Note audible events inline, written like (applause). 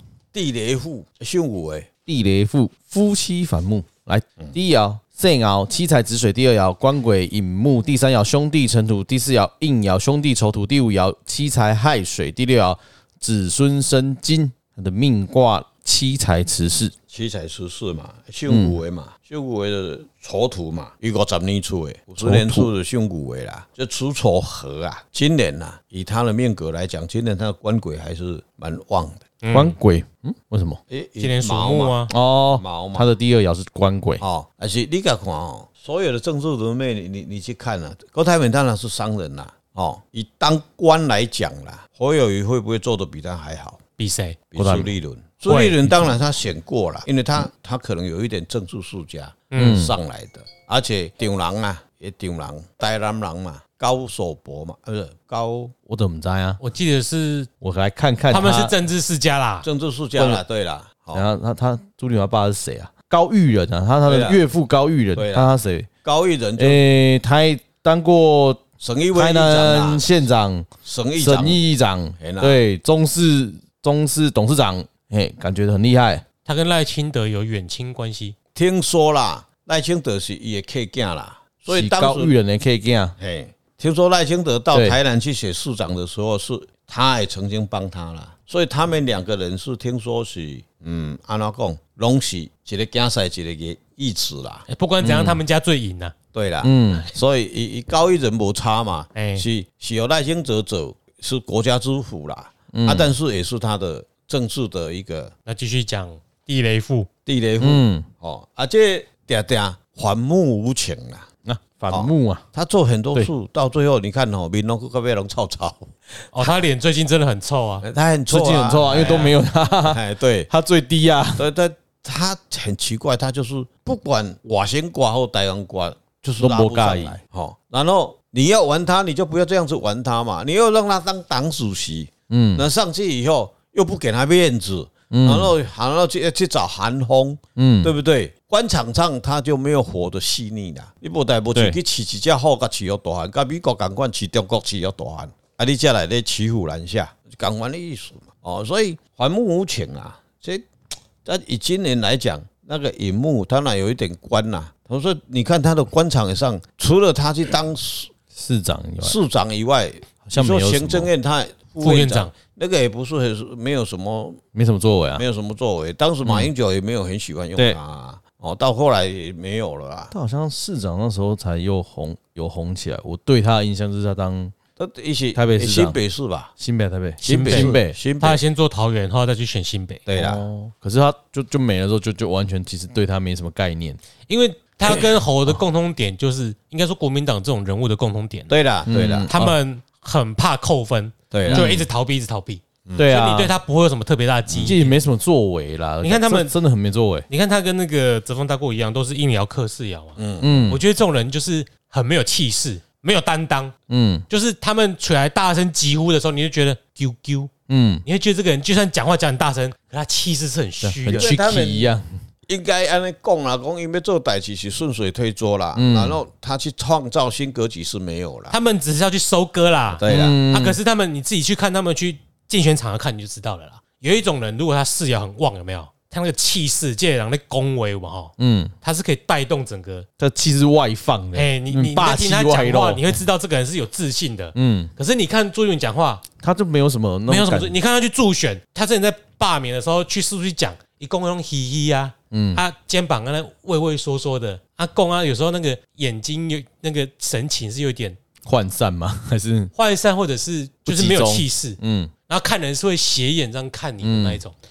地雷户姓武诶，地雷复夫妻反目。来，第一爻震爻，七彩止水；第二爻官鬼引木；第三爻兄弟成土；第四爻应爻兄弟丑土；第五爻七财亥水；第六爻子孙生金。他的命卦七财持世，七彩十四嘛，姓五为嘛，嗯姓五为的丑土嘛，一个十年出的，五十年出的姓五为啦，这出丑合啊，今年呐、啊，以他的命格来讲，今年他的官鬼还是蛮旺的。官鬼，嗯，为什么？诶，今年属木嘛，啊，哦，毛嘛他的第二爻是官鬼，哦，而且你敢看哦，所有的政治人物，你你你去看啊，郭台铭当然是商人啦、哦，以当官来讲啦，侯友谊会不会做的比他还好？比谁？比朱立伦。朱立伦当然他选过了，因为他他可能有一点政治世家嗯上来的，而且顶郎啊，也顶郎，台南郎嘛，高守博嘛，呃，不是高我怎么知道啊？我记得是我来看看哦他们是政治世家啦，政治世家啦，对啦，哦好，然后他他朱丽华爸是谁啊？高玉人啊，他他对的啊岳父高玉人，对啊他他谁？高一人就诶，他也当过省议会台议长啦南，县长、省议长省，议长嘿，啦对，中市中市董事长，哎，感觉很厉害。他跟赖清德有远亲关系，听说啦，赖清德是伊的客囝啦，所以是当高时玉人的 K 以啊，嘿，听说赖清德到对台南去写市长的时候，是他也曾经帮他啦，所以他们两个人是听说是，嗯，安怎讲，拢是一个竞赛，一个义义子啦，哎不管怎样，他们家最赢啊。对啦，嗯，所以以以高一人无差嘛，哎是是由赖清德走，是国家之福啦，嗯啊，但是也是他的政治的一个那继续讲地雷富，地雷户，嗯，哦，啊，这嗲嗲反目无情啦。那反目啊，他做很多事，到最后你看哦，民龙各被龙臭臭，哦，他脸最近真的很臭啊，哎 (laughs) 他很臭最啊，近很臭啊，因为都没有他， (laughs) 哎，对，他最低啊。但但他很奇怪，他就是不管瓦先挂或台湾挂，就是都拉不不上介意来，哦，然后你要玩他，你就不要这样子玩他嘛，你又让他当党主席，嗯，那上去以后又不给他面子，嗯然后然后去去找韩风，嗯，对不对？官场上他就没有活得细腻啦，你无代无志对去饲一只好甲饲到大汉，甲美国共款饲中国饲到大汉，啊，你再来咧骑虎难下，共款的意思嘛。哦，所以反目无情啊，这但以今年来讲，那个尹木当然有一点官啦、他说，你看他的官场上，除了他去当市市长以外，市长以外，好像你没说有什行政么，院他副院长，那个也不是很没有什么没什么作为啊没。有什么作为。当时马英九也没有很喜欢嗯用对他啊、哦，到后来也没有了啦。他好像市长那时候才又红，有红起来。我对他的印象就是他当他一起台北市长新北市吧，新北台北新北新北新他北先做桃园，后来再去选新北，对啦，哦，可是他就就没了之后，就就完全其实对他没什么概念。因为他跟侯的共通点就是，应该说国民党这种人物的共通点，对啦，对嗯啦，他们很怕扣分，对啊啦，就一直逃避，一直逃避，对嗯所以啊，嗯你对他不会有什么特别大的记自己忆。没什么作为啦。你看他们真真的很没作为，你看他跟那个泽峰大过一样，都是一爻克四爻啊，嗯嗯，我觉得这种人就是很没有气势，没有担当，嗯就是他们起来大声疾呼的时候，你就觉得啾啾，嗯，你会觉得这个人就算讲话讲很大声，可他气势是很虚啊很的。对他 tricky 们一样。应该安尼讲啦，讲因为做代志是顺水推舟啦，嗯然后他去创造新格局是没有啦，他们只是要去收割啦，对啦，嗯啊，可是他们你自己去看他们去竞选场合看你就知道了啦。有一种人，如果他视野很旺，有没有？他那个气势，借人的恭维嘛哈，嗯，他是可以带动整个。他气是外放的，哎，你你你霸在气听他外讲话，露你。会知道这个人是有自信的。嗯，可是你看朱云讲话，他就没有什么那种没有什么感自，你看他去助选，他之前在罢免的时候去四处去讲，一共用嘻嘻啊，嗯，他肩膀啊那畏畏缩缩的，啊，共啊有时候那个眼睛有那个神情是有点涣散吗？ (laughs) 还是涣散，或者是就是没有不集中气势，嗯，然后看人是会斜眼这样看你的那一种。